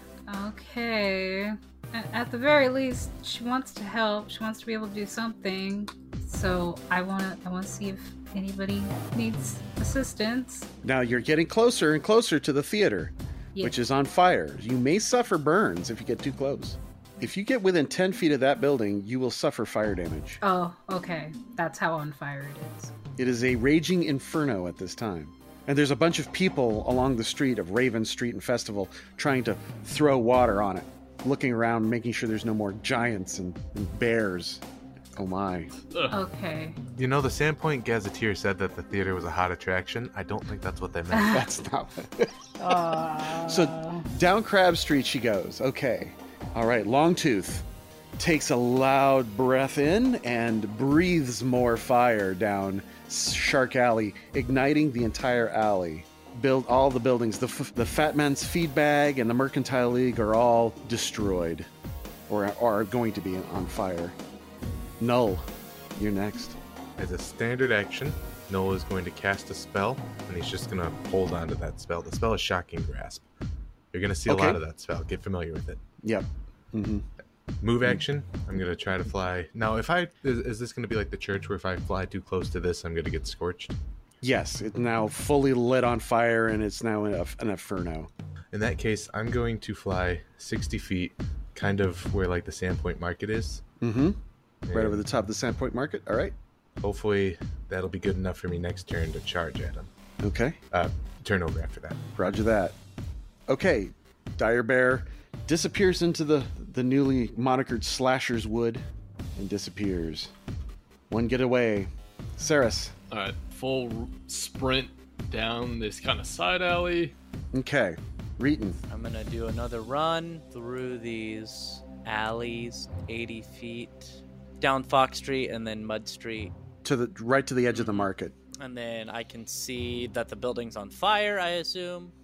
Okay. A- At the very least, she wants to help. She wants to be able to do something. So I want to. I want to see if anybody needs assistance. Now you're getting closer and closer to the theater, Yeah. which is on fire. You may suffer burns if you get too close. If you get within 10 feet of that building, you will suffer fire damage. Oh, okay. That's how on fire it is. It is a raging inferno at this time. And there's a bunch of people along the street of Raven Street and Festival trying to throw water on it, looking around, making sure there's no more giants and, and bears. Oh my. Okay. You know, the Sandpoint Gazetteer said that the theater was a hot attraction. I don't think that's what they meant. That's not. Uh, so down Crab Street she goes. Okay. All right. Longtooth takes a loud breath in and breathes more fire down Shark Alley, igniting the entire alley. Build all the buildings. The, f- the Fat Man's Feed Bag and the Mercantile League are all destroyed, or are going to be on fire. Null, you're next. As a standard action, Noah is going to cast a spell, and he's just going to hold on to that spell. The spell is Shocking Grasp. You're going to see a lot Okay. of that spell. Get familiar with it. Yep. hmm Move action. I'm going to try to fly. Now, if I is, is this going to be like the church where if I fly too close to this, I'm going to get scorched? Yes, it's now fully lit on fire and it's now in a, an inferno. In that case, I'm going to fly 60 feet, kind of where like the Sandpoint Market is. Mm-hmm. Right and over the top of the Sandpoint Market. All right. Hopefully, that'll be good enough for me next turn to charge at him. Okay. Uh, turn over after that. Roger that. Okay. Dire Bear disappears into the, the newly monikered Slasher's Wood and disappears. One getaway. Saris. All right, full r- sprint down this kind of side alley. Okay. Reeton. I'm gonna do another run through these alleys, 80 feet down Fox Street and then Mud Street, To the right to the edge of the market. and then I can see that the building's on fire. I assume.